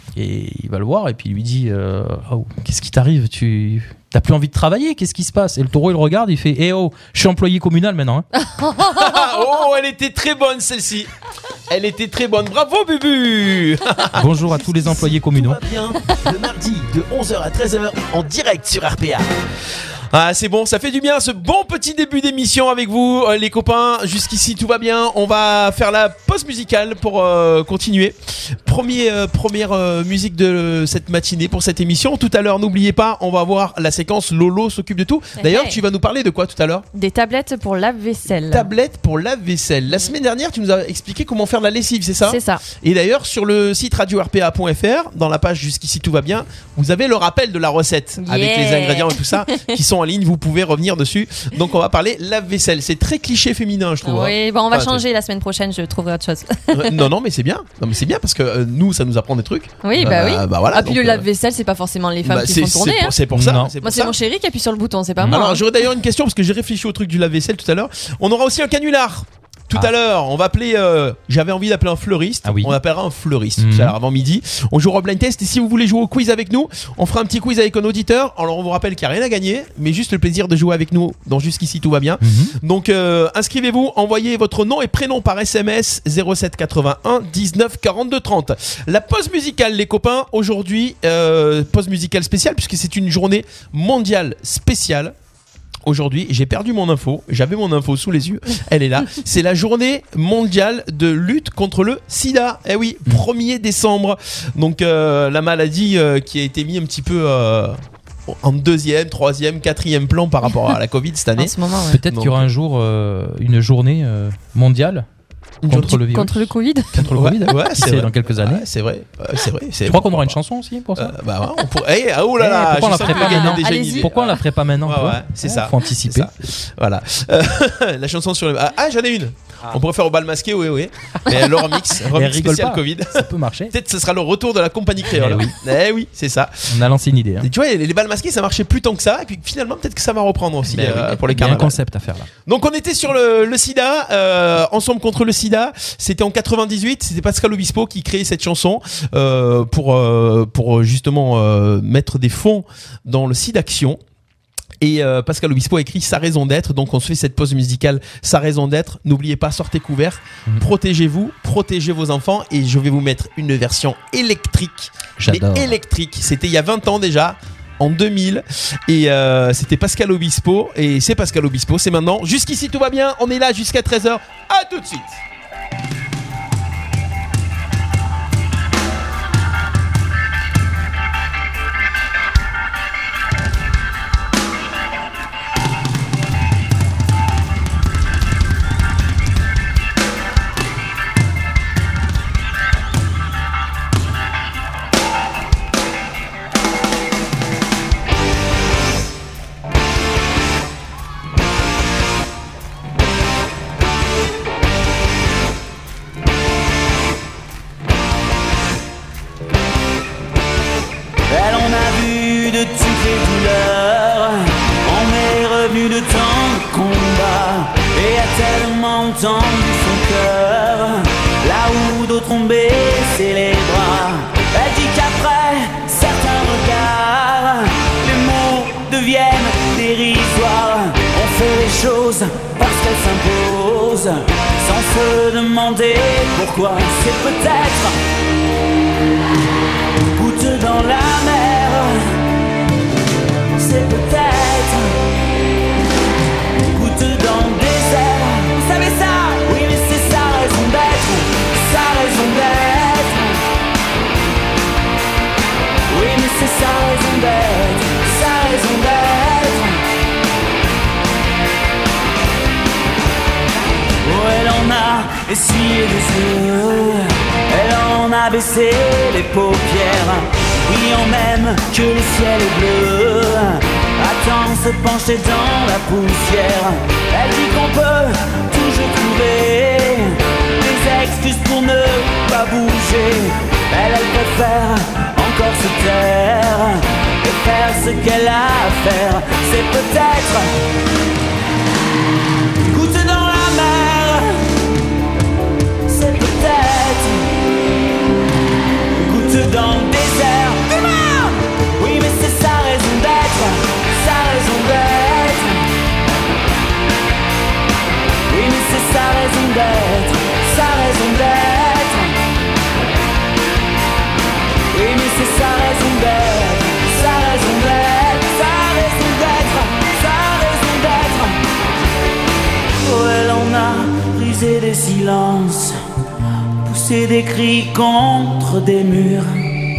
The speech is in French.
et il va le voir et puis il lui dit euh, Oh, qu'est-ce qui t'arrive Tu t'as plus envie de travailler Qu'est-ce qui se passe Et le taureau il le regarde, il fait eh oh, je suis employé communal maintenant. hein. Ah, oh, elle était très bonne celle-ci. Elle était très bonne. Bravo, Bubu Bonjour à tous les employés communaux. Tout va bien, le mardi de 11h à 13h en direct sur RPA. Ah, c'est bon, ça fait du bien ce bon petit début d'émission avec vous, euh, les copains. Jusqu'ici, tout va bien. On va faire la pause musicale pour euh, continuer. Premier, euh, première euh, musique de cette matinée pour cette émission. Tout à l'heure, n'oubliez pas, on va voir la séquence Lolo s'occupe de tout. D'ailleurs, Hey. tu vas nous parler de quoi tout à l'heure Des tablettes pour lave-vaisselle. Tablette pour lave-vaisselle. La semaine dernière, tu nous as expliqué comment faire de la lessive, c'est ça C'est ça. Et d'ailleurs, sur le site radio-rpa.fr, dans la page Jusqu'ici tout va bien, vous avez le rappel de la recette avec Yeah. les ingrédients et tout ça qui sont en ligne. Vous pouvez revenir dessus. Donc, on va parler lave-vaisselle. C'est très cliché féminin, je trouve. hein. Oui, bon, on va Ah, c'est- changer la semaine prochaine, je trouverai autre chose. Euh, non, non, mais c'est bien. Non, mais c'est bien parce que euh, nous, ça nous apprend des trucs. Oui, bah oui. voilà, ah, puis donc, le euh, lave-vaisselle, c'est pas forcément les femmes bah, qui c'est- font tourner. c'est hein. pour- C'est pour ça. Non. c'est pour Moi, c'est ça. mon chéri qui appuie sur le bouton, c'est pas moi. Alors, hein. j'aurais d'ailleurs une question parce que j'ai réfléchi au truc du lave-vaisselle tout à l'heure. On aura aussi un canular. Tout à Ah. l'heure, on va appeler. euh, J'avais envie d'appeler un fleuriste. Ah oui. On appellera un fleuriste Mhm. tout à l'heure avant midi. On jouera au blind test. Et si vous voulez jouer au quiz avec nous, on fera un petit quiz avec un auditeur. Alors, on vous rappelle qu'il n'y a rien à gagner, mais juste le plaisir de jouer avec nous. Donc, jusqu'ici, tout va bien. Mhm. Donc, euh, inscrivez-vous, envoyez votre nom et prénom par SMS 07 81 19 42 30. La pause musicale, les copains, aujourd'hui, euh, pause musicale spéciale, puisque c'est une journée mondiale spéciale. Aujourd'hui, j'ai perdu mon info. J'avais mon info sous les yeux. Elle est là. C'est la journée mondiale de lutte contre le sida. Eh oui, Hmm. 1er décembre. Donc, euh, la maladie euh, qui a été mise un petit peu euh, en deuxième, troisième, quatrième plan par rapport à la Covid cette En année. ce moment, ouais. Peut-être qu'il y aura un jour euh, une journée euh, mondiale contre le virus. Contre le Covid Contre le Ouais, Covid. hein. ouais, Qui c'est sait, vrai. dans quelques années. Ouais, c'est vrai. Ouais, c'est vrai. Je crois qu'on aura une chanson aussi pour ça. bah ouais, on pourrait. Eh, ah, oh là Eh, là, pourquoi on la je sens que le prépare gars, il a maintenant déjà une Allez-y. idée. Pourquoi on la ferait pas maintenant Ouais, tu vois ouais, c'est ça. Faut anticiper. C'est ça. Voilà. Euh, la chanson sur le. Ah, ah, j'en ai une. On pourrait faire au bal masqué, oui, oui. Mais leur mix, remix rigole spécial pas. Covid. Ça peut marcher. Peut-être ce sera le retour de la compagnie créole. Eh Eh oui, c'est ça. On a lancé une idée. hein. Et tu vois, les les balles masquées, ça marchait plus tant que ça. Et puis finalement, peut-être que ça va reprendre aussi Bah Ben euh, oui. pour les Il y a un carnavals. concept à faire là. Donc on était sur le, le sida, euh, ensemble contre le sida. C'était en 98, c'était Pascal Obispo qui créait cette chanson euh, pour euh, pour justement euh, mettre des fonds dans le sida action. Et euh, Pascal Obispo a écrit sa raison d'être. Donc on se fait cette pause musicale, sa raison d'être. N'oubliez pas, sortez couverts, Mhm. protégez-vous, protégez vos enfants. Et je vais vous mettre une version électrique mais J'adore. électrique. C'était il y a 20 ans déjà. En 2000 et euh, c'était Pascal Obispo et c'est Pascal Obispo c'est maintenant jusqu'ici tout va bien on est là jusqu'à 13h à tout de suite Sida, ont entendu son cœur, là où d'autres ont baissé les bras. Elle dit qu'après certains regards, les mots deviennent dérisoires. On fait les choses parce qu'elles s'imposent, sans se demander pourquoi. C'est peut-être une goutte dans la mer, c'est peut-être une goutte dans le désert. Vous savez ça Oui, mais c'est sa raison d'être, sa raison d'être. Oui, mais c'est sa raison d'être, sa raison d'être. Oh, elle en a essuyé des yeux, elle en a baissé les paupières, brillant même que le ciel est bleu. Attends se pencher dans la poussière, elle dit qu'on peut toujours trouver des excuses pour ne pas bouger. Elle, elle préfère encore se taire et faire ce qu'elle a à faire. C'est peut-être une goutte dans la mer. C'est peut-être une goutte dans le désert. Demain Oui, mais c'est sa raison d'être, sa raison d'être. Oui, mais c'est sa raison d'être, sa raison d'être. Oui, mais c'est sa raison d'être, sa raison d'être, sa raison d'être, sa raison d'être. Oh, elle en a brisé des silences, poussé des cris contre des murs,